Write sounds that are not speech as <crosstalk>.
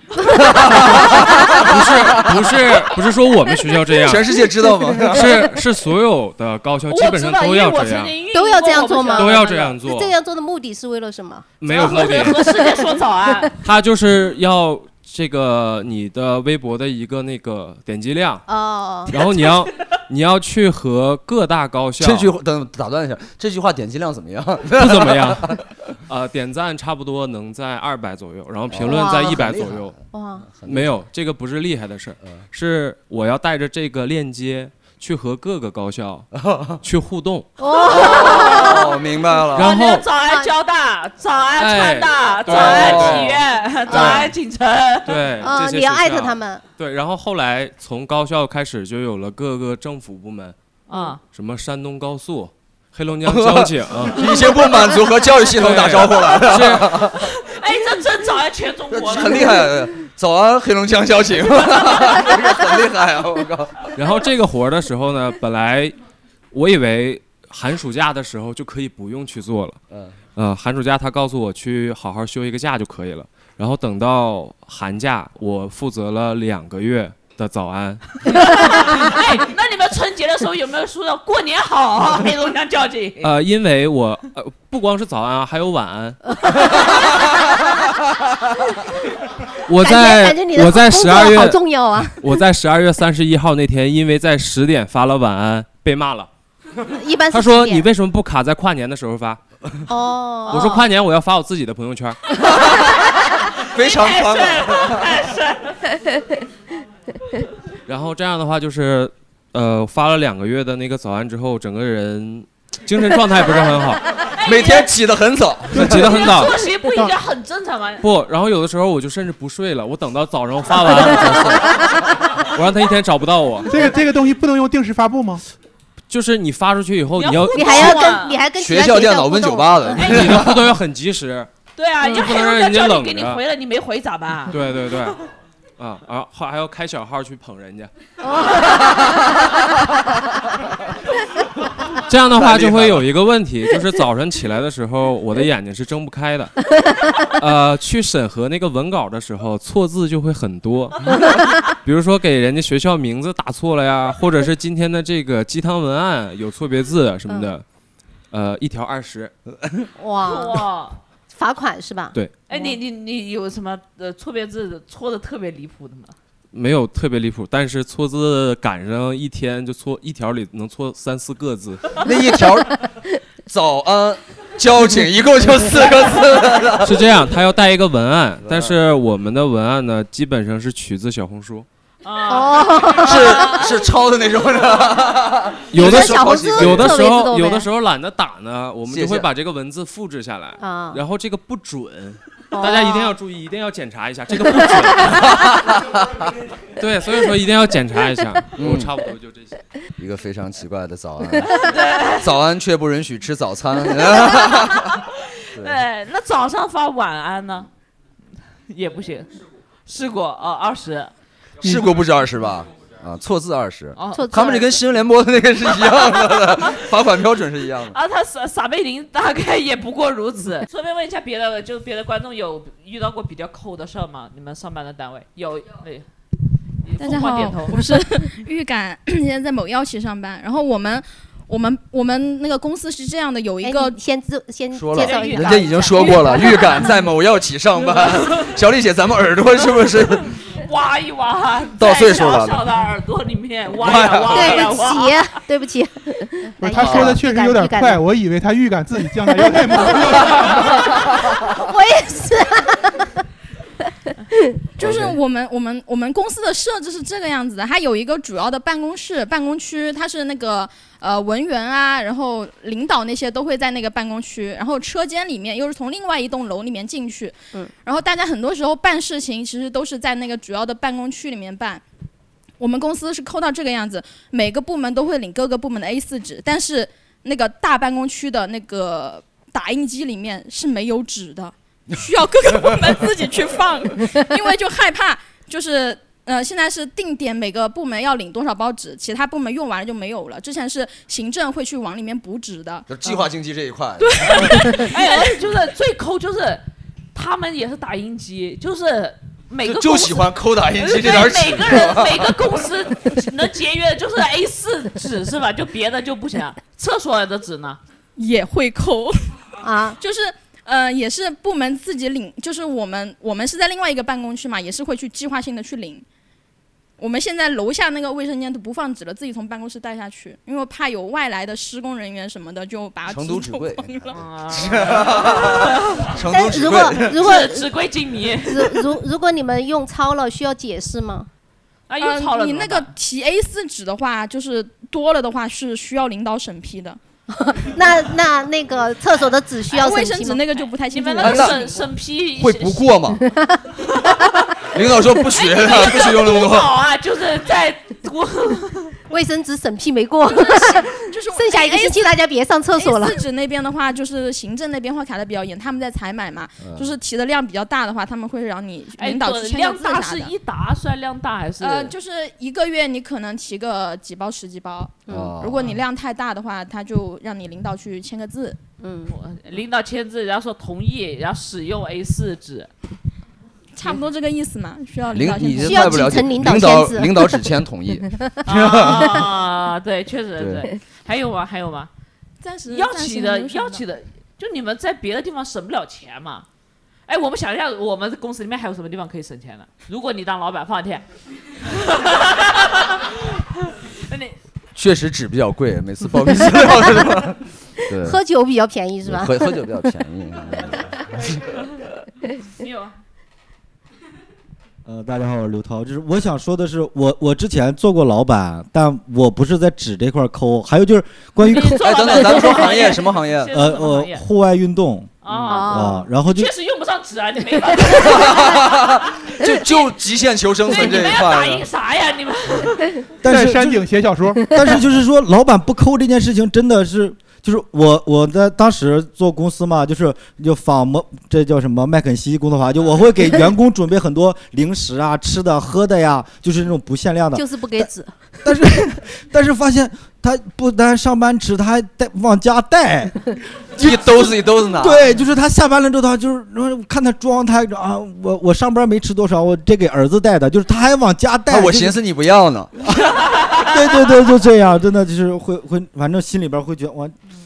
不是不是不是说我们学校这样，全世界知道吗？是是所有的高校基我本知上道，都因为要我这曾样，经都要这样做吗都要这样那做这，样做的目的是为了什么？没有目的。和世界说早安，他就是要这个你的微博的一个那个点击量，哦，然后你要你要去和各大高校这句话等打断一下，这句话点击量怎么样？ <laughs> 不怎么样，呃，点赞差不多能在二百左右，然后评论在哇一百很厉左害右。哇，没有，这个不是厉害的事儿，嗯是我要带着这个链接去和各个高 <laughs> 校去互动，哦，明白了。然后啊哎早安交大，早安川大，早安体院，早安锦城，对啊，这些你要学艾特校他们，对，然后后来从高校开始就有了各个政府部门，啊，什么山东高速、黑 <laughs> 龙江交警，嗯已经不满足和教育系统打招呼 <laughs> 了，是哎，这真早安全中 <laughs> 国 <laughs> 很了，厉害。早安，黑龙江交警，很厉害啊！我靠，然后这个活儿的时候呢，本来我以为寒暑假的时候就可以不用去做了。嗯，呃，寒暑假他告诉我去好好休一个假就可以了。然后等到寒假，我负责了两个月的早安，哎，那你们春节的时候有没有说到过年好，哎黑龙江交警？呃，因为我呃不光是早安啊，还有晚安。呃我感觉在感觉你我的在工十作二好月重要啊， <laughs> 我在十二月三十一号那天，因为在十点发了晚安被骂了。 <laughs> 一般是他说10点你为什么不卡在跨年的时候发？哦，我说跨年我要发我自己的朋友圈。非常宽广。 <laughs> 然后这样的话就是，呃，发了两个月的那个早安之后，整个人精神状态不是很 <laughs> 好，哎每天起得很早， <laughs> 起得很早。作息不应该很正常啊吗？不，然后有的时候我就甚至不睡了，我等到早上我发完我才 <laughs> 睡，我让他一天找不到我。这个这个东西不能用定时发布吗？就是你发出去以后，你你要要啊你还要哇跟你还跟其学他校电脑互问动啊酒吧的，你的互动要很及时。哎嗯对啊，要不黑能让龙人江家交警冷给你着回了，你没回咋办？ <laughs> 对对对，啊，然后还还要开小号去捧人家。这样的话就会有一个问题， <laughs> 就是早晨起来的时候，我的眼睛是睁不开的。呃，去审核那个文稿的时候，错字就会很多， <laughs> 比如说给人家学校名字打错了呀，或者是今天的这个鸡汤文案有错别字什么的。呃，一条二十，哇，啊哇，罚款是吧？哦哎，你你你有什么呃错别字错的特别离谱的吗？没有特别离谱，但是错字赶上一天就错一条里能错三四个字，那一条早安交 <laughs> 警一共就四个字，是这样，他要带一个文案，但是我们的文案呢，基本上是取自小红书，啊，是是抄的那种的。 <laughs> 有的那时哦小候红书有的时特别自动候呗有的时候懒得打呢，我们谢就谢会把这个文字复制下来，啊，哦然后这个不准，大家一定要注意，一定要检查一下，这个不 <laughs> 准。对，所以说一定要检查一下。嗯我差不多就 <laughs> 这些。一个非常奇怪的早 <laughs> 安，早安却不允许吃早餐。 <laughs> 对，那早上发晚安呢，也不行。试过啊，二十试过不止二十吧？啊，错字二十，哦错字他们这跟新闻联播的那个是一样的，罚款标准是一样的。啊，他撒撒贝宁大概也不过如此。 <laughs> 顺便问一下别的，就别的观众有遇到过比较抠的事儿吗？你们上班的单位有？对，大家疯狂好点头，我是预感，现在在某药企上班。然后我们我们我们那个公司是这样的，有一哎个你先自先说了，介绍一人下，家已经说过了，预感在某药企上班。小丽姐，咱们耳朵是不是？挖一挖，到在岁数了小小的耳朵里面挖呀挖对呀不挖。起， <laughs> 对不起。不是来他说的确实有点，预感快，我以为他预感自己降下有点 <laughs> 慢。预感我也是。 <laughs> 就是，OK 我们我们我们公司的设置是这个样子的，它有一个主要的办公室办公区，它是那个呃文员啊，然后领导那些都会在那个办公区，然后车间里面又是从另外一栋楼里面进去，嗯，然后大家很多时候办事情其实都是在那个主要的办公区里面办。我们公司是抠到这个样子，每个部门都会领各个部门的 A 4纸，但是那个大办公区的那个打印机里面是没有纸的，需要各个部门自己去放。因为就害怕，就是呃，现在是定点每个部门要领多少包纸，其他部门用完了就没有了。之前是行政会去往里面补纸的，嗯就计划经济这一块。哎，而且 <laughs> 就是最抠，就是他们也是打印机，就是每个就就公司喜欢抠打印机对这点儿每纸个。人每个公司能节约的就是 A 4纸是吧？就别的就不 <laughs> 行。啊厕所的纸呢？ <laughs> 也会抠，啊， <laughs> 就是。呃，也是部门自己领，就是我们我们是在另外一个办公区嘛，也是会去计划性的去领。我们现在楼下那个卫生间都不放纸了，自己从办公室带下去，因为怕有外来的施工人员什么的，就把它成都纸纸走贵光 <laughs> 了。啊，成都哎但纸如贵果，如果纸纸贵金 <laughs> 迷如如如果你们用超了，需要解释吗？呃啊，又嗯，超了你怎么那办。个提 A 4纸的话，就是多了的话是需要领导审批的，那那那个厕所的纸需要卫审生批纸吗？那个就不太你清楚们了。那个那审 <laughs> 审批会不过吗？领导说不许了，啊不许用那么不多。好啊，就是在我卫生纸审批没过，就是哎剩下一个星期大家别上厕所了哎 A。4纸那边的话，就是行政那边会卡的比较严，他们在采买嘛，就是提的量比较大的话，他们会让你嗯哎，领导对去签个量字大啥是的。一沓算量大还是？呃，就是一个月你可能提个几包十几包，嗯哦如果你量太大的话，他就让你领导去签个字。嗯，领导签字，然后说同意，然后使用 A 4纸。差不多这个意思嘛，需哦要领领导签你字。这太不了需要解，几层领领导导签字领导只签同意， <laughs> 啊，对，确实对对。还有吗？还有吗？暂时药暂时没企的有想到药企的，就你们在别的地方省不了钱嘛？哎，我们想一下，我们公司里面还有什么地方可以省钱呢？如果你当老板，<laughs> <laughs> 放天，那你确实纸比较贵，每次报备资料是 <laughs> 吧？对，喝酒比较便宜是吧？喝喝酒比较便宜。 <laughs> <laughs> 你有 <laughs> 啊呃，大家好，我是刘涛。就是我想说的是，我我之前做过老板，但我不是在纸这块儿抠，还有就是关于你做哎，老等板等，咱们说行业什么行业？现在呃是什么行呃业户外运动啊，啊、然后就确实用不上纸啊，你没 <laughs> 法就就极限求生对，存你这一们要打块印的。啥呀？ <laughs> 你们但在是山就顶写小说，但是就是说，老板不抠这件事情真的是，就是我我在当时做公司嘛，就是就仿摩这叫什么麦肯锡工作法，就我会给员工准备很多零食啊、吃的、喝的呀，就是那种不限量的。就是不给纸，但是但是发现他不单上班吃，他还带往家 <laughs> 带。一兜子一兜子拿，对，就是他下班了之后，他就是然后看他装，他啊，我我上班没吃多少，我这给儿子带的，就是他还往家带。哎，我就是寻思你不要 <laughs> 呢， <laughs> 对对对，就这样，真的就是会会，反正心里边会觉得我。